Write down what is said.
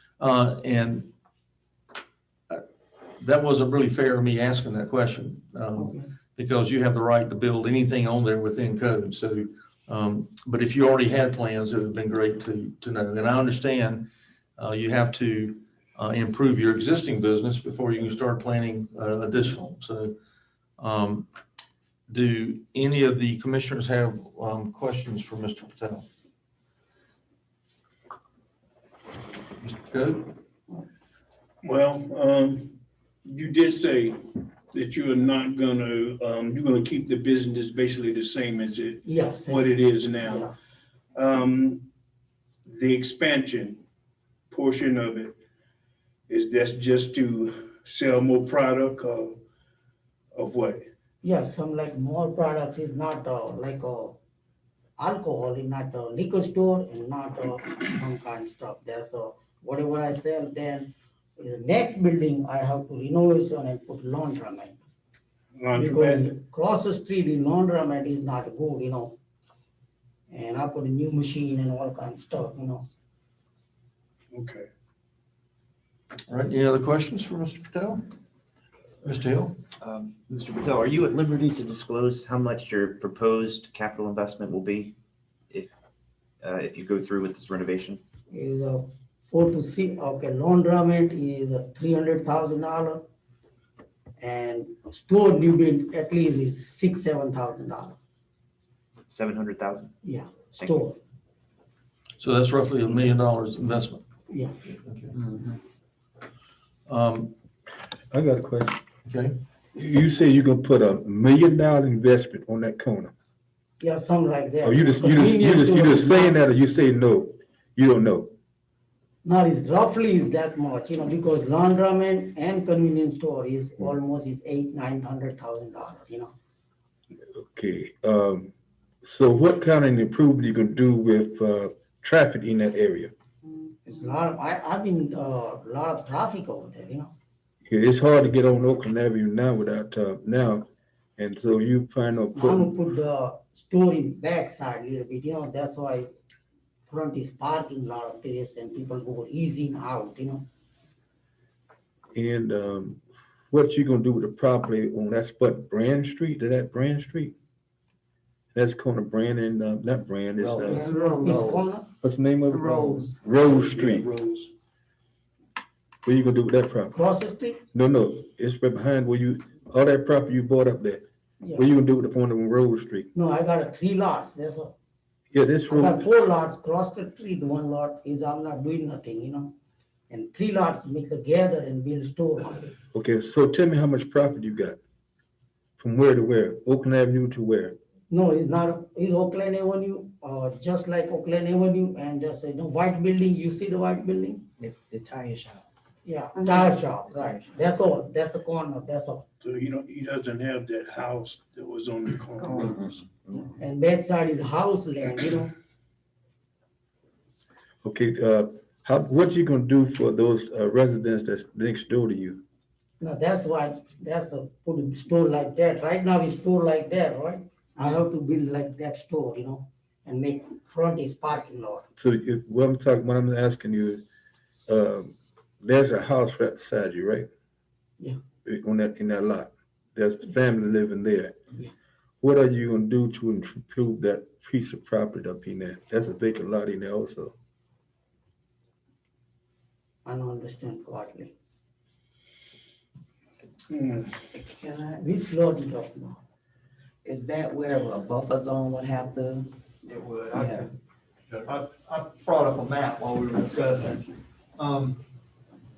Uh, and uh, that wasn't really fair of me asking that question, um, Okay. because you have the right to build anything on there within code. So, um, but if you already had plans, it would have been great to, to know. And I understand, uh, you have to, uh, improve your existing business before you can start planning, uh, additional. So, um, do any of the commissioners have, um, questions for Mr. Patel? Mr. Code? Well, um, you did say that you are not gonna, um, you're gonna keep the business basically the same as it, Yeah, same. what it is now. Yeah, Um, the expansion portion of it, is that's just to sell more product or, of what? yeah, some like more products is not uh, like uh, alcohol, is not a liquor store and not uh, some kind of stuff there. So whatever I sell, then in the next building, I have to renovation and put laundromat. Because Laundromat? across the street, the laundromat is not good, you know. And I put a new machine and all kind of stuff, you know. Okay. All right, any other questions for Mr. Patel? Mr. Hill? Um, Mr. Patel, are you at liberty to disclose how much your proposed capital investment will be if, uh, if you go through with this renovation? is a four to six, okay, laundromat is a three hundred thousand dollar. And store new build at least is six, seven thousand dollar, Seven hundred thousand? yeah, Thank you. store, So that's roughly a million dollars investment. yeah. Okay. Um, I got a question. okay, You say you're gonna put a million dollar investment on that corner? Yeah, something like that. Or Oh, you just, you just, you Convenience just, you store just is saying not- that or you say no? You don't know? Not is roughly is that much, you know, because laundromat and convenience store is Hmm. almost is eight, nine hundred thousand dollar, you know. Okay, um, so what kind of improvement you gonna do with, uh, traffic in that area? It's a lot, of- I, I've been, uh, lot of traffic over there, you know, Yeah, It's hard to get on Oakland Avenue now without, uh, now, and so you plan on I'm gonna putting, put the store in backside a little bit, you know, that's why front is parking lot of place and people go easing out, you know. and, um, what you gonna do with the property on, that's what, Brand Street, is that Brand Street? That's corner Brand and, uh, not Brand, it's, It's uh, corner. what's the name of it? Rose. Rose Street. Rose. What you gonna do with that property? Cross the street, No, no, it's right behind where you, all that property you bought up there. What yeah, you gonna do with the one on Rose Street? no, I got a three lots, that's all, Yeah, this I got road, four lots, cross the street, one lot is I'm not doing nothing, you know. And three lots mix together and build store, on it. okay, so tell me how much profit you got? From where to where? Oakland Avenue to where? no, it's not, it's Oakland Avenue, uh, just like Oakland Avenue, and just, you know, white building, you see the white building? The, the tire shop. Yeah, tire shop, right, Tire shop. that's all, that's the corner, that's all. So you don't, he doesn't have that house that was on the corner. And backside is house land, you know, Okay, uh, how, what you gonna do for those uh, residents that's next door to you? now that's why, that's a, put a store like that, right now it's store like that, right? I have to build like that store, you know, and make front is parking lot, So if, what I'm talking, what I'm asking you is, um, there's a house right beside you, right? Yeah. Eh, On that, in that lot, there's the family living there. Yeah. What are you gonna do to improve that piece of property up in there? That's a vacant lot in there also. I don't understand correctly. Hmm. Can I, Which lot you talking about? is that where a buffer zone would have to? It would. Yeah. I, I, I brought up a map while we were discussing. Um,